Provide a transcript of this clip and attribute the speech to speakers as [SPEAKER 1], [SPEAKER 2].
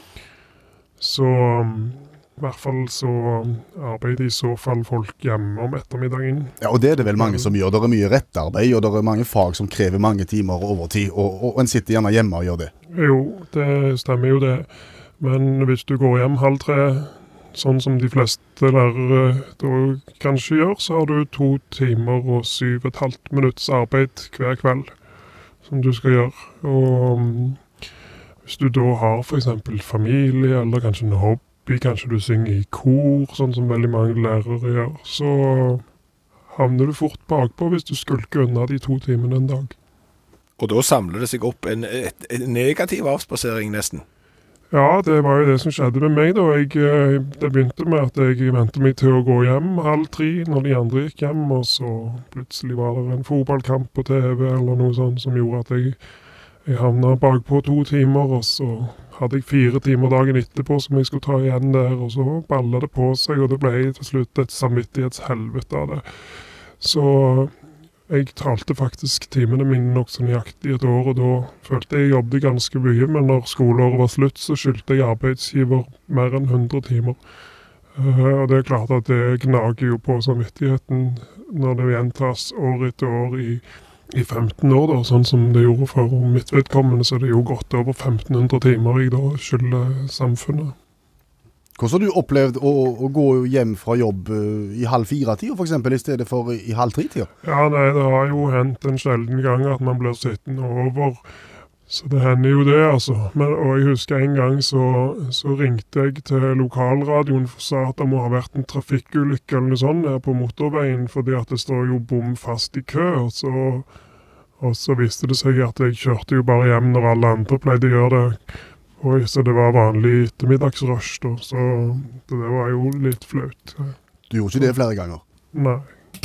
[SPEAKER 1] Så i hvert fall så arbeider i så fall folk hjemme om ettermiddagen.
[SPEAKER 2] Ja, og det er det vel mange som gjør. Det er mye rettarbeid, og det er mange fag som krever mange timer overtid, og, og en sitter gjerne hjemme og gjør det.
[SPEAKER 1] Jo, det stemmer jo det. Men hvis du går hjem halv tre, sånn som de fleste lærere da kanskje gjør, så har du to timer og syv og et halvt minutts arbeid hver kveld som du skal gjøre. Og um, hvis du da har f.eks. familie, eller kanskje en hobby, kanskje du synger i kor, sånn som veldig mange lærere gjør, så havner du fort bakpå hvis du skulker unna de to timene en dag.
[SPEAKER 3] Og da samler det seg opp en, et, en negativ avspasering, nesten.
[SPEAKER 1] Ja, det var jo det som skjedde med meg. da. Jeg, eh, det begynte med at jeg vente meg til å gå hjem halv tre når de andre gikk hjem, og så plutselig var det en fotballkamp på TV eller noe sånt som gjorde at jeg, jeg havna bakpå to timer, og så hadde jeg fire timer dagen etterpå som jeg skulle ta igjen der, og så balla det på seg, og det ble til slutt et samvittighetshelvete av det. Så jeg talte faktisk timene mine nokså nøyaktig et år, og da følte jeg jeg jobbet ganske mye, men når skoleåret var slutt, så skyldte jeg arbeidsgiver mer enn 100 timer. Eh, og det er klart at det gnager jo på samvittigheten når det gjentas år etter år i, i 15 år, da, sånn som det gjorde for mitt vedkommende, så er det jo godt over 1500 timer jeg da skylder samfunnet.
[SPEAKER 2] Hvordan har du opplevd å, å gå hjem fra jobb eh, i halv fire-tida f.eks., i stedet for i halv tre-tida?
[SPEAKER 1] Ja, nei, det har jo hendt en sjelden gang at man blir sittende over. Så det hender jo det, altså. Men, og jeg husker en gang så, så ringte jeg til lokalradioen og sa at det må ha vært en trafikkulykke eller noe sånt her på motorveien, fordi at det står jo bom fast i kø. Og så, og så viste det seg at jeg kjørte jo bare hjem når alle andre pleide å gjøre det. Oi, så det var vanlig ettermiddagsrush, da. Så det var jo litt flaut.
[SPEAKER 2] Du gjorde ikke det flere ganger?
[SPEAKER 1] Nei.